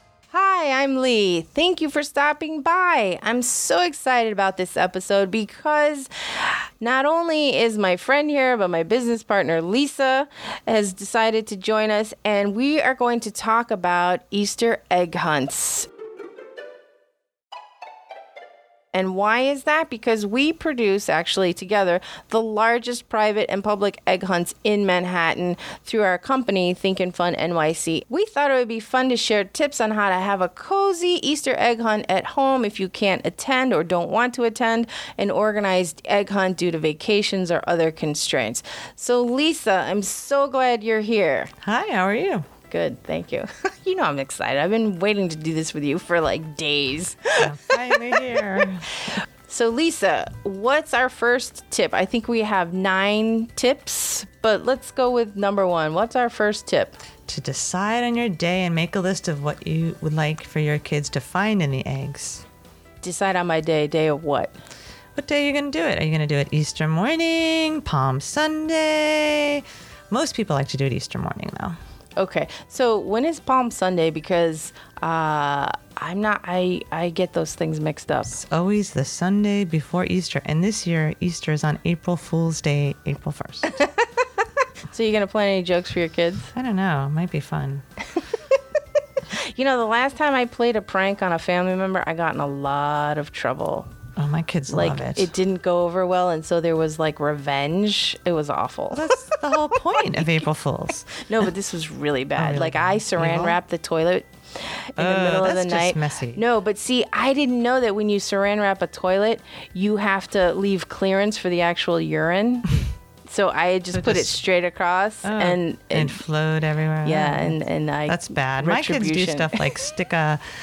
Hi, I'm Lee. Thank you for stopping by. I'm so excited about this episode because not only is my friend here, but my business partner Lisa has decided to join us, and we are going to talk about Easter egg hunts. And why is that? Because we produce, actually, together, the largest private and public egg hunts in Manhattan through our company, Thinkin' Fun NYC. We thought it would be fun to share tips on how to have a cozy Easter egg hunt at home if you can't attend or don't want to attend an organized egg hunt due to vacations or other constraints. So, Lisa, I'm so glad you're here. Hi, how are you? Good, thank you. you know, I'm excited. I've been waiting to do this with you for like days. Finally here. So, Lisa, what's our first tip? I think we have nine tips, but let's go with number one. What's our first tip? to decide on your day and make a list of what you would like for your kids to find in the eggs. Decide on my day, day of what? What day are you going to do it? Are you going to do it Easter morning, Palm Sunday? Most people like to do it Easter morning, though. Okay, so when is Palm Sunday? Because uh, I'm not, I, I get those things mixed up. It's always the Sunday before Easter, and this year Easter is on April Fool's Day, April 1st. So, you going to plan any jokes for your kids? I don't know, it might be fun. You know, the last time I played a prank on a family member, I got in a lot of trouble. Oh, my kids Like, love it. it didn't go over well, and so there was like revenge. It was awful. That's the whole point of April Fools. No, but this was really bad. Oh, really like bad. I saran Evil? wrapped the toilet in the Oh, middle of that's the just night. messy. No, but see, I didn't know that when you saran wrap a toilet, you have to leave clearance for the actual urine. so I had just So put just- it straight across, Oh, and, and and flowed everywhere. yeah, and and I That's bad. My kids do retribution. stuff like stick a,